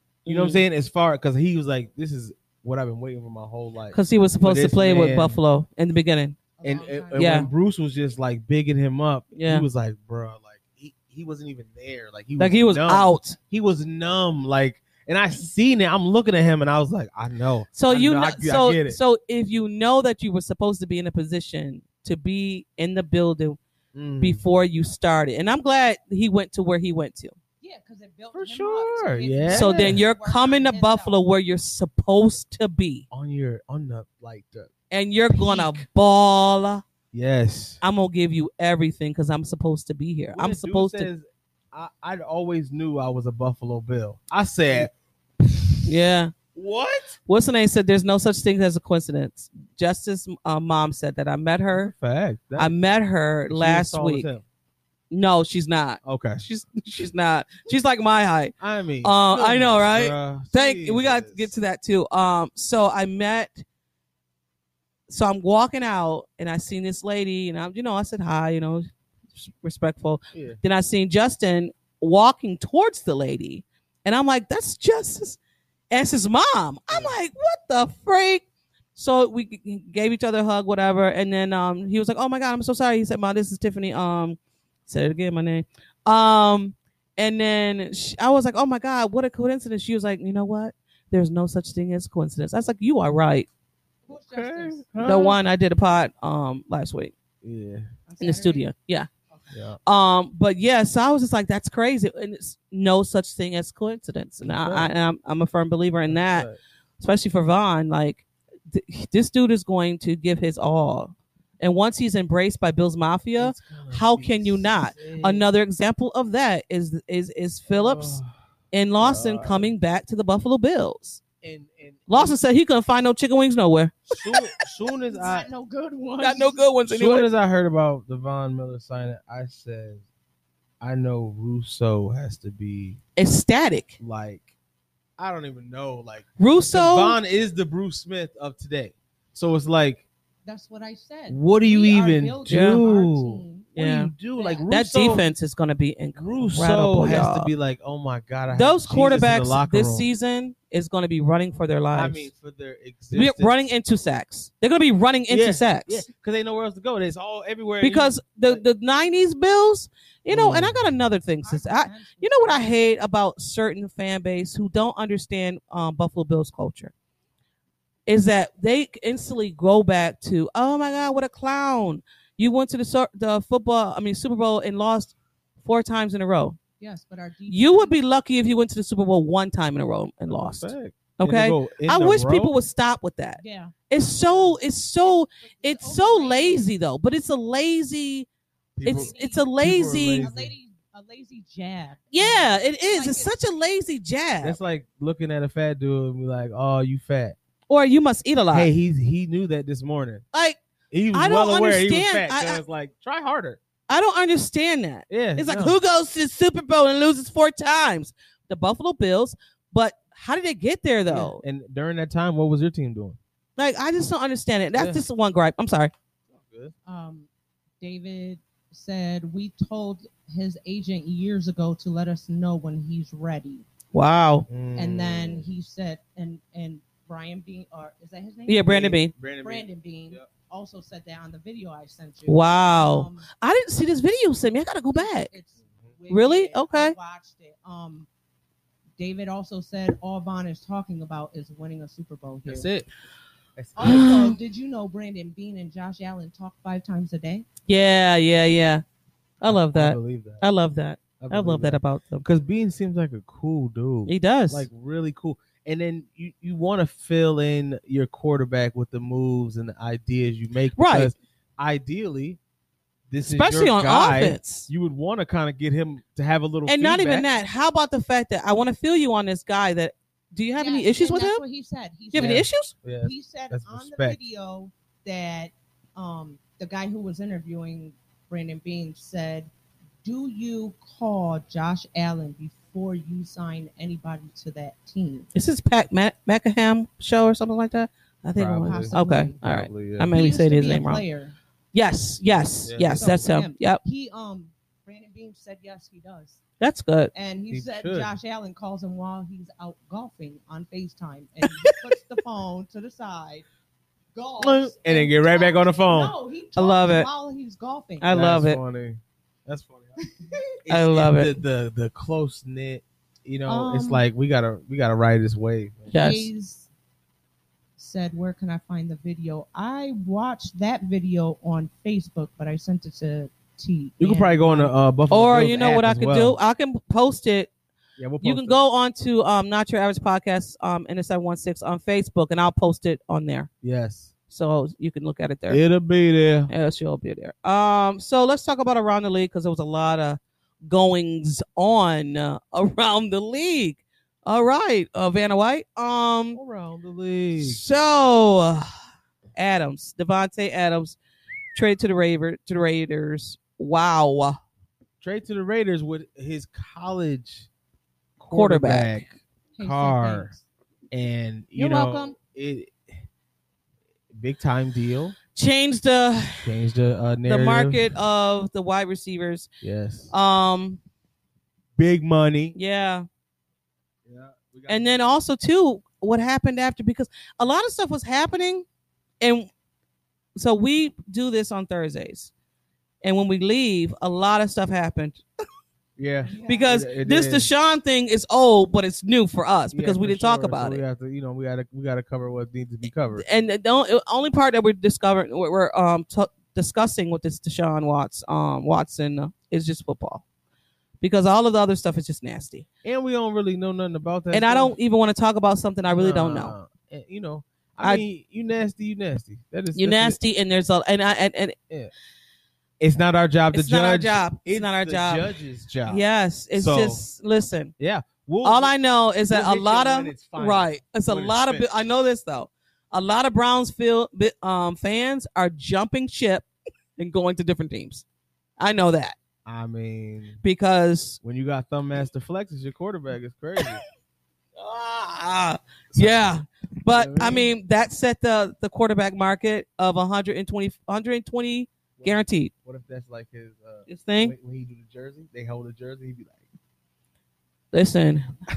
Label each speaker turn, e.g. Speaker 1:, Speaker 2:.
Speaker 1: You
Speaker 2: Mm-hmm.
Speaker 1: know what I'm saying? As far because he was like, this is what I've been waiting for my whole life.
Speaker 2: because he was supposed to
Speaker 1: this
Speaker 2: play with
Speaker 1: man-
Speaker 2: Buffalo in the beginning.
Speaker 3: A
Speaker 1: And,
Speaker 3: long
Speaker 1: and,
Speaker 3: time
Speaker 1: and
Speaker 2: Yeah.
Speaker 3: ago.
Speaker 1: when Bruce was just like bigging him up,
Speaker 2: Yeah.
Speaker 1: he was like, bro, like he, he wasn't even there. Like he was
Speaker 2: Like he was
Speaker 1: numb.
Speaker 2: out.
Speaker 1: He was numb. Like, and I seen it. I'm looking at him, and I was like, I know.
Speaker 2: So
Speaker 1: I
Speaker 2: you
Speaker 1: know,
Speaker 2: know,
Speaker 1: I- I
Speaker 2: so
Speaker 1: get it.
Speaker 2: so if you know that you were supposed to be in a position to be in the building
Speaker 1: Mm.
Speaker 2: before you started, and I'm glad he went to where he went to.
Speaker 3: Yeah, because it built
Speaker 1: For
Speaker 3: him up to
Speaker 1: sure,
Speaker 3: get-
Speaker 1: yeah.
Speaker 2: So then you're
Speaker 3: Work on
Speaker 2: coming to
Speaker 3: himself.
Speaker 2: Buffalo where you're supposed to be,
Speaker 1: on your on the like the
Speaker 2: and you're gonna ball.
Speaker 1: yes.
Speaker 2: I'm gonna give you everything because I'm supposed to be here.
Speaker 1: When
Speaker 2: I'm
Speaker 1: this dude
Speaker 2: supposed to.
Speaker 1: says, I, I always knew I was a Buffalo Bill. I said,
Speaker 2: Yeah.
Speaker 1: what?
Speaker 2: What's her name said? There's no such thing as a coincidence. Justice uh, mom said that I met her.
Speaker 1: Fact. That-
Speaker 2: I met her
Speaker 1: she was
Speaker 2: last
Speaker 1: tall as
Speaker 2: week.
Speaker 1: hell.
Speaker 2: No, she's not.
Speaker 1: Okay.
Speaker 2: She's she's not. She's like my height.
Speaker 1: I mean,
Speaker 2: Uh, I know, right?
Speaker 1: bruh.
Speaker 2: Thank we got to get
Speaker 1: Jesus.
Speaker 2: to that too. Um, so I met. So I'm walking out and I seen this lady and I'm you know I said hi you know respectful.
Speaker 1: Yeah.
Speaker 2: Then I seen Justin walking towards the lady and I'm like that's Justice. That's his mom. I'm like, what the freak? So we g- gave each other a hug, whatever. And then um, he was like, oh my God, I'm so sorry. He said, Mom, this is Tiffany. Um, said it again, my name. Um, and then sh I was like, oh my God, what a coincidence. She was like, you know what? There's no such thing as coincidence. I was like, you are right.
Speaker 3: Who's
Speaker 1: Okay.
Speaker 3: Justice?
Speaker 1: huh?
Speaker 2: The one I did a pod um last week
Speaker 1: Yeah.
Speaker 3: On
Speaker 2: in the
Speaker 3: Saturday?
Speaker 2: studio. Yeah.
Speaker 1: Yeah.
Speaker 2: Um, but yeah, so I was just like, that's crazy, and it's no such thing as coincidence. And I, I
Speaker 1: Right.
Speaker 2: I'm, I'm a firm believer in that, especially for Vaughn. Like, th- this dude is going to give his all, and once he's embraced by Bill's Mafia, how can you not? another example of that is is is Phillips and Lawson
Speaker 1: God.
Speaker 2: coming back to the Buffalo Bills.
Speaker 1: and, and
Speaker 2: Lawson said he couldn't find no chicken wings nowhere.
Speaker 1: Soon, soon as
Speaker 3: It's
Speaker 1: I
Speaker 3: not no good one.
Speaker 2: Got no good ones
Speaker 1: soon
Speaker 2: anyway.
Speaker 1: as I heard about Devon Miller signing, I said, I know Russo has to be
Speaker 2: Ecstatic.
Speaker 1: like, I don't even know, like
Speaker 2: Russo.
Speaker 1: Devon is the Bruce Smith of today. So it's like,
Speaker 3: That's what I said.
Speaker 1: what do you
Speaker 3: We are
Speaker 1: even do?
Speaker 3: building our team.
Speaker 2: Yeah.
Speaker 1: What do you do? Like Russo,
Speaker 2: that defense is going to be incredible.
Speaker 1: Russo has
Speaker 2: y'all.
Speaker 1: to be like, oh my god, I have
Speaker 2: those
Speaker 1: Jesus in the
Speaker 2: quarterbacks
Speaker 1: locker
Speaker 2: this
Speaker 1: room."
Speaker 2: season is going to be running for their
Speaker 1: I
Speaker 2: lives.
Speaker 1: mean, for their
Speaker 2: We're
Speaker 1: existence,
Speaker 2: running into sacks. They're going to be running into
Speaker 1: Yeah,
Speaker 2: sacks
Speaker 1: yeah, because they know where else to go. It's all everywhere.
Speaker 2: because the the '90s Bills, you know.
Speaker 1: Mm.
Speaker 2: And I got another thing
Speaker 3: Our
Speaker 2: since I,
Speaker 3: defense
Speaker 2: you know what I hate about certain fan base who don't understand um, Buffalo Bills culture is that they instantly go back to, oh my God, what a clown! You went to the sur- the football, I mean Super Bowl, and lost four times in a row.
Speaker 3: Yes, but our defense,
Speaker 2: You would be lucky if you went to the Super Bowl one time in a row and lost. Okay. I wish people would stop with that.
Speaker 3: Yeah.
Speaker 2: It's so it's so it's, so
Speaker 3: overrated.
Speaker 2: lazy though, but it's a lazy it's it's a lazy
Speaker 1: lazy.
Speaker 3: A lady, a lazy jab.
Speaker 2: yeah, it is.
Speaker 3: Like
Speaker 2: it's such a lazy jab.
Speaker 1: That's like looking at a fat dude and be like, "Oh, you fat."
Speaker 2: or you must eat a lot.
Speaker 1: Hey, he he knew that this morning.
Speaker 2: Like
Speaker 1: He was
Speaker 2: Uh, I don't
Speaker 1: well aware he was
Speaker 2: understand.
Speaker 1: fat.
Speaker 2: I- I-
Speaker 1: so it's like try harder.
Speaker 2: I don't understand that.
Speaker 1: Yeah,
Speaker 2: It's like
Speaker 1: no.
Speaker 2: who goes to the Super Bowl and loses four times? The Buffalo Bills. But how did they get there
Speaker 1: Yeah.
Speaker 2: though?
Speaker 1: And during that time, what was your team doing?
Speaker 2: Like I just don't understand it. That's
Speaker 1: Yeah.
Speaker 2: just the one gripe. I'm sorry.
Speaker 3: Um, David said we told his agent years ago to let us know when he's ready,
Speaker 2: Wow.
Speaker 1: Mm.
Speaker 3: and then he said, and and Brian Bean, or is that his name?
Speaker 2: Yeah, Brandon Bean.
Speaker 1: Brandon,
Speaker 3: Brandon Bean
Speaker 1: Yep.
Speaker 3: also said that on the video I sent you.
Speaker 2: Wow.
Speaker 3: Um,
Speaker 2: I didn't see this video, Sammy. I gotta go back.
Speaker 3: It's
Speaker 2: Really?
Speaker 3: wicked. I
Speaker 2: Okay.
Speaker 3: watched it. Um, David also said all Von is talking about is winning a Super Bowl here.
Speaker 1: That's it. That's it.
Speaker 3: Also, did you know Brandon Bean and Josh Allen talk five times a day?
Speaker 2: Yeah, yeah, yeah. I love
Speaker 1: I
Speaker 2: that.
Speaker 1: believe that.
Speaker 2: I love that. I
Speaker 1: believe
Speaker 2: love that about them.
Speaker 1: Because Bean seems like a cool dude.
Speaker 2: He does.
Speaker 1: like really cool. And then you, you want to fill in your quarterback with the moves and the ideas you make.
Speaker 2: Right.
Speaker 1: Because ideally, this is
Speaker 2: Especially
Speaker 1: your
Speaker 2: on
Speaker 1: guy.
Speaker 2: offense.
Speaker 1: You would want to kind of get him to have a little
Speaker 2: And not even
Speaker 1: feedback.
Speaker 2: that. How about the fact that I want to feel you on this guy that do you have any issues with him?
Speaker 3: that's
Speaker 2: Do
Speaker 3: What he said. He
Speaker 2: you have
Speaker 3: said,
Speaker 2: any issues?
Speaker 1: Yeah.
Speaker 3: he said
Speaker 1: that's
Speaker 3: on the
Speaker 1: respect.
Speaker 3: video that um, the guy who was interviewing Brandon Bean said, "Do you call Josh Allen before you sign anybody to that team?"
Speaker 2: Is this Pat Mac- Macaham show or something like that? I think it
Speaker 1: Probably.
Speaker 2: was. Okay. All right.
Speaker 1: Probably, yeah.
Speaker 2: I maybe
Speaker 3: He used
Speaker 2: said
Speaker 3: to
Speaker 2: his
Speaker 3: be a
Speaker 2: name wrong.
Speaker 3: player.
Speaker 2: Yes, yes,
Speaker 1: Yeah.
Speaker 2: yes.
Speaker 3: So
Speaker 2: That's
Speaker 3: for
Speaker 2: him.
Speaker 3: him.
Speaker 2: Yep,
Speaker 3: He um, Brandon Bean said, "Yes, he does."
Speaker 2: that's good.
Speaker 3: And he,
Speaker 1: He
Speaker 3: said
Speaker 1: should.
Speaker 3: Josh Allen calls him while he's out golfing on FaceTime and he puts the phone to the side, golfs,
Speaker 1: And then get right back on the phone.
Speaker 3: No, he
Speaker 2: I love
Speaker 3: talks
Speaker 2: it.
Speaker 3: While he's golfing.
Speaker 2: I love
Speaker 1: That's
Speaker 2: it.
Speaker 1: Funny. That's funny.
Speaker 2: I love
Speaker 1: the,
Speaker 2: it.
Speaker 1: The the close knit. You know, it's
Speaker 3: Um,
Speaker 1: like we gotta we gotta ride this wave. man.
Speaker 2: Yes.
Speaker 3: Hayes said, Where can I find the video? I watched that video on Facebook, but I sent it to T.
Speaker 1: You can probably go on the uh, Buffalo.
Speaker 2: Or
Speaker 1: Bills
Speaker 2: you know what
Speaker 1: app
Speaker 2: I
Speaker 1: as
Speaker 2: could
Speaker 1: well.
Speaker 2: do? I can post it.
Speaker 1: Yeah, we'll
Speaker 2: You
Speaker 1: post
Speaker 2: can
Speaker 1: it.
Speaker 2: go on to um Not Your Average Podcast um NSI16 on Facebook and I'll post it on there.
Speaker 1: Yes,
Speaker 2: So you can look at it there.
Speaker 1: it'll be there.
Speaker 2: Yeah, she'll be there. Um, so let's talk about around the league because there was a lot of goings on uh, around the league. All right, uh, Vanna White. Um,
Speaker 1: Around the league.
Speaker 2: So, Adams, Devonte Adams, traded to the Raver, to the Raiders. Wow,
Speaker 1: trade to the Raiders with his college
Speaker 2: Quarterback.
Speaker 1: quarterback,
Speaker 3: Hayes said,
Speaker 1: Carr.
Speaker 3: "Thanks."
Speaker 1: and you
Speaker 3: You're
Speaker 1: know
Speaker 3: welcome.
Speaker 1: it big time deal
Speaker 2: changed the
Speaker 1: changed the uh, narrative.
Speaker 2: the market of the wide receivers.
Speaker 1: yes,
Speaker 2: Um,
Speaker 1: big money.
Speaker 2: yeah,
Speaker 1: Yeah, We got
Speaker 2: and then uh, also too what happened after because a lot of stuff was happening and so we do this on thursdays and when we leave a lot of stuff happened
Speaker 1: yeah.
Speaker 2: because
Speaker 1: It- it
Speaker 2: this
Speaker 1: is.
Speaker 2: deshaun thing is old but it's new for us because
Speaker 1: Yeah,
Speaker 2: we
Speaker 1: for
Speaker 2: didn't talk
Speaker 1: sure. So
Speaker 2: about
Speaker 1: We
Speaker 2: it
Speaker 1: have to, you know, we gotta we gotta cover what needs to be covered.
Speaker 2: and the on- only part that we're discovering we're, we're um t- discussing with this deshaun watts um watson uh, is just football because all of the other stuff is just nasty
Speaker 1: And we don't really know nothing about that.
Speaker 2: and i
Speaker 1: stuff.
Speaker 2: don't even want to talk about something i really don't know
Speaker 1: Nah. And, you know, I,
Speaker 2: I-
Speaker 1: mean, you nasty, you nasty. That is
Speaker 2: you
Speaker 1: that's it.
Speaker 2: nasty and there's a and i and, and
Speaker 1: It's not our job to
Speaker 2: it's
Speaker 1: judge.
Speaker 2: not our job. It's, not our
Speaker 1: the
Speaker 2: job.
Speaker 1: Judge's job.
Speaker 2: Yes, it's
Speaker 1: So-
Speaker 2: just listen.
Speaker 1: Yeah. We'll,
Speaker 2: All I know is that
Speaker 1: we'll
Speaker 2: a
Speaker 1: hit you
Speaker 2: lot
Speaker 1: when
Speaker 2: of
Speaker 1: it's final,
Speaker 2: right. It's a
Speaker 1: when it's
Speaker 2: lot of
Speaker 1: finished.
Speaker 2: I know this though. A lot of Brownsfield bi- um, fans are jumping ship and going to different teams. I know that
Speaker 1: I mean,
Speaker 2: because
Speaker 1: when you got thumb master flex as your quarterback, it's crazy.
Speaker 2: ah, yeah. But I
Speaker 1: Mhm.
Speaker 2: mean that set the the quarterback market of 120 120 guaranteed.
Speaker 1: What if that's like his uh,
Speaker 2: This
Speaker 1: when,
Speaker 2: thing.
Speaker 1: when he do the jersey, they hold the jersey, he'd be like,
Speaker 2: Listen,